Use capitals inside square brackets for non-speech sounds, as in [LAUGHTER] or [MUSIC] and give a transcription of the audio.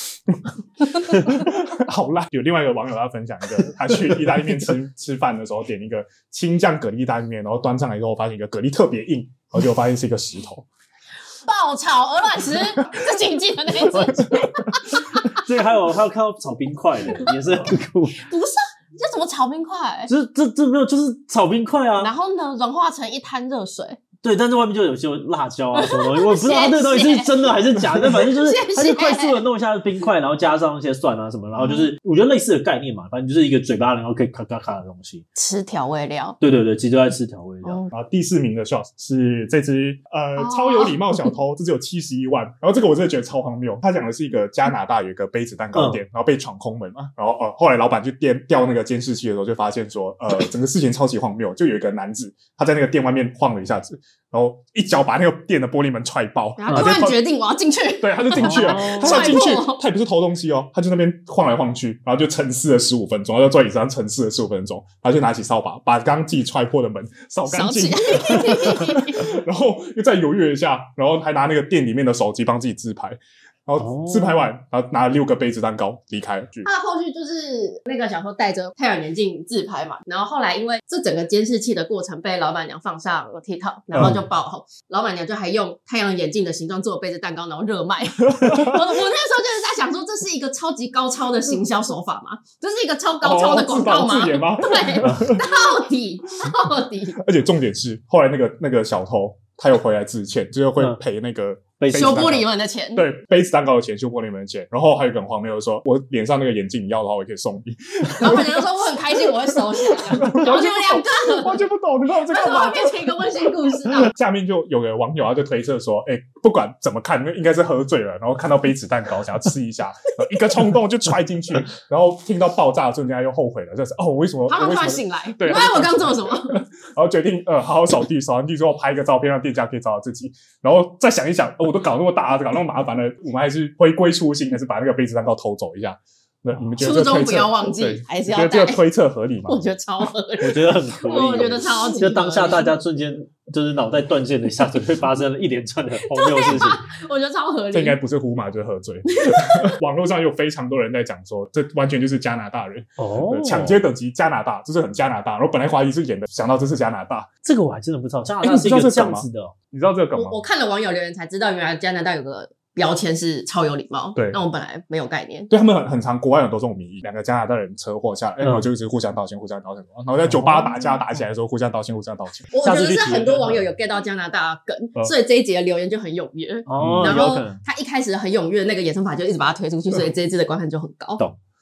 [LAUGHS] 好辣。有另外一个网友他分享一个，他去意大利面吃 [LAUGHS] 吃饭的时候点一个青酱蛤蜊意大利面，然后端上来之后发现一个蛤蜊特别硬，然后结果发现是一个石头。爆炒鹅卵石，这请记得那 [LAUGHS] 一次，这个还有还有看到炒冰块的，也是很酷。不是啊，这怎么炒冰块？就是这这没有，就是炒冰块然啊。后呢，融化成一滩热水，对，但是外面就有些辣椒啊什么东西，我不知道它那个东西谢是谢真的还是假 [LAUGHS] 的，反正就是谢谢它就快速的弄一下冰块，然后加上一些蒜啊什么，然后就是我觉得类似的概念嘛，反正就是一个嘴巴然后可以咔咔咔的东西。吃调味料。对对对，其实都在吃调味料。哦然啊后第四名的 shot 是这只呃、哦超有礼貌小偷，这只有七十一万。然后这个我真的觉得超荒谬。他讲的是一个加拿大有一个杯子蛋糕店，然后被闯空门嘛。然后呃后来老板去调调那个监视器的时候，就发现说呃整个事情超级荒谬，就有一个男子他在那个店外面晃了一下子，然后一脚把那个店的玻璃门踹爆，啊然后突在然窗决定我要进去，对，他就进去了哦，他要进去踹破，他也不是偷东西哦，他就那边晃来晃去，然后就沉思了十五分钟，他就坐椅子上沉思了十五分钟，他就拿起扫把把刚自己踹破的门扫干扫净 [LAUGHS] 起，然后又再犹豫了一下，然后还拿那个店里面的手机帮自己自拍，然后哦自拍完，然后拿了六个杯子蛋糕离开了。 [LAUGHS] 去他后续就是那个小偷戴着太阳眼镜自拍嘛，然后后来因为这整个监视器的过程被老板娘放上了 TikTok，然后就爆红。老板娘就还用太阳眼镜的形状做杯子蛋糕，然后热卖。我我那时候就是在想说，这是一个超级高超的行销手法嘛，这是一个超啊高超的广告哦吗？自导 [LAUGHS] 自演吗？ [LAUGHS] 对，到底到底 [LAUGHS] 而且重点是，后来那个那个小偷他有回来致歉，就是会嗯赔那个被被子子修蛋糕玻璃门的 [LAUGHS] 钱，对，杯子蛋糕的钱，修玻璃门的钱，然后还有一个很荒谬的说，我脸上那个眼镜你要的话，我也可以送你。 [LAUGHS] 老板娘说我很开心，我会收下， [LAUGHS] 我就两个， [LAUGHS] 完全不懂，你到底在为什干么会嘛？变成一个温馨故事啊？下面就有个网友他就推测说，哎、不管怎么看，应该是喝醉了，然后看到杯子蛋糕想要吃一 [LAUGHS] 下，然后一个冲动就揣进去，然后听到爆炸的瞬间他又后悔了，就是哦，我为什么？他们我突为然什么？醒来，对哎，我刚做了什么？然后决定呃，好好扫地，扫完地之后拍一个照片让店家可以找到自己，然后再想一想，哦、我都搞那么大，搞那么麻烦了，我们还是回归初心，还是把那个杯子蛋糕偷走一下。那你 [LAUGHS] 们觉得哦初这个推衷测不要忘记对，还是你觉得要这带个。 [LAUGHS] 推测合理吗？我觉得超合理我觉得很合理，我觉得超级就当下合理大家瞬间就是脑袋断线了一下，就会发生了一连串的荒谬事情。我觉得超合这应该理。不是呼麻就是喝 [LAUGHS] 醉。网络上有非常多人在讲说，这完全就是加拿大人哦对抢劫等级加拿大，这是很加拿大。然后本来怀疑是演的，想到这是加拿大，这个我还真的不知道，加拿哎大你是一不知道这个这干样嘛子的哦，你知道这个梗我我吗？看了网友留言才知道，原来加拿大有个标签是超有礼貌。对那我本来没有概念。对他们很很常，国外有很多这种民意，两个加拿大人车祸下来，哎、嗯然后就一直互相道歉，互相道歉，然后在酒吧打架打起来的时候互相道歉，互相道歉。我我下觉次得去是体验很多看看网友有 get 到加拿大梗，嗯所以这一节的留言就很踊跃。哦，嗯然有后可能。他一开始很踊跃，那个演算法就一直把它推出去，所以这一季的观看就很高。懂